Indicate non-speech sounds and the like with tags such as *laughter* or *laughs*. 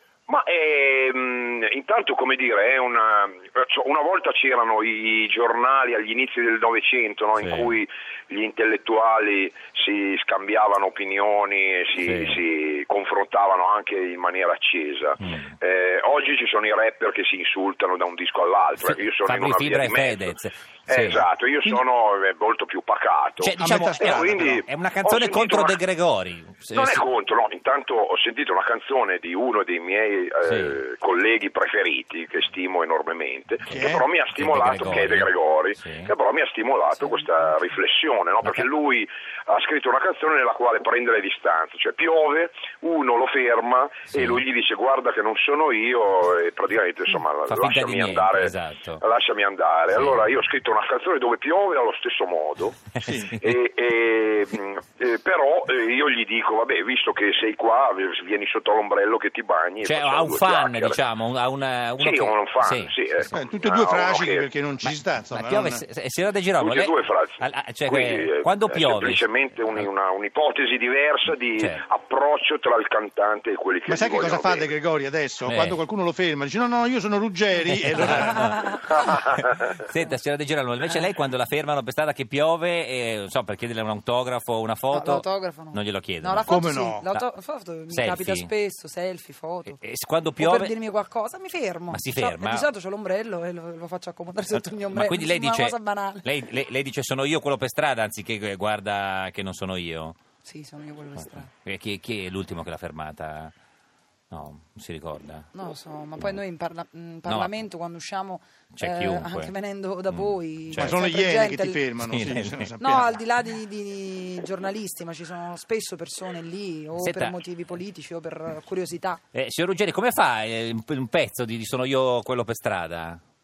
Ma ehm, intanto, come dire, è una, cioè, una volta c'erano i, i giornali agli inizi del Novecento no, in Sì. cui gli intellettuali si scambiavano opinioni e si, Sì. si confrontavano anche in maniera accesa. Mm. Eh, oggi ci sono i rapper che si insultano da un disco all'altro. Sì, io sono Fabri in una Fibra via e di mezzo. Fedez. Eh, Sì. Esatto, io Quindi- sono eh, molto più pacato. Cioè, A diciamo, metà strada, è, quindi- è una canzone ho sentito contro una- De Gregori. Se- non è se- contro, no, intanto ho sentito una canzone di uno dei miei eh, Sì. colleghi preferiti che stimo enormemente, Che che, è? però mi ha Che stimolato, che è è De De Gregori. Gregori, Sì. che però mi ha stimolato questa riflessione, no? perché ca- lui ha scritto una canzone nella quale prende le distanze, cioè piove, uno lo ferma Sì. e lui gli dice guarda che non sono io e praticamente insomma Fa finta di lasciami niente, andare. esatto. Lasciami andare. Sì. Allora io ho scritto una canzone dove piove allo stesso modo. Sì. *laughs* E- e, mh, eh, però eh, io gli dico, vabbè, visto che sei qua, v- vieni sotto l'ombrello che ti bagni. e Cioè, facciamo ha un due fan, chiacchiere. diciamo, un- ha una, uno Sì, che- un fan, sì, sì. sì, sì. ecco. Eh, tutte e Ah, due uno frasili che- perché non ci sta, insomma. Ma piove, non- se, se- signora De Girolamo, Tutte e lei- due frasi. Ah, ah, cioè, Quindi, eh, quando è piove, Eh. Ah. semplicemente un- una- un'ipotesi diversa di Certo. approccio tra il cantante e quelli che Ma sai gli che cosa vogliono fa De bene. Gregori adesso? Eh. Quando qualcuno lo ferma, dice no, no, io sono Ruggeri. *laughs* E allora- *laughs* Senta, signora De Girolamo, invece lei quando la fermano per strada che piove, eh, non so, per chiederle un autografo, una no, foto, l'autografo no. non glielo chiedono. No, la foto Come sì, no? l'auto- la foto mi Selfie? capita spesso, selfie, foto. E- e se- quando O piove- per dirmi qualcosa, mi fermo. Ma si Cioè, ferma? Di solito c'ho l'ombrello e lo, lo faccio accomodare sotto il mio ombrello. Ma quindi lei Mi sembra dice, Una cosa banale. lei, lei- lei dice sono io quello per strada anziché che guarda che non sono io. Oh. Sì, sono io quello per strada. Eh, Chi, chi è l'ultimo che l'ha fermata? No, non si ricorda. Non lo so, ma poi noi in, parla- in Parlamento quando usciamo, Oh. C'è eh, chiunque. anche venendo da Mm. voi, Cioè- Ma c'è sono sempre ieri gente che ti lì- fermano, Sì, sì, le- se lo no, sappiamo. No, al di là di, di giornalisti, ma ci sono spesso persone lì o Senta. per motivi politici o per curiosità. Eh, signor Ruggeri, come fa eh, un un pezzo di di Sono io quello per strada?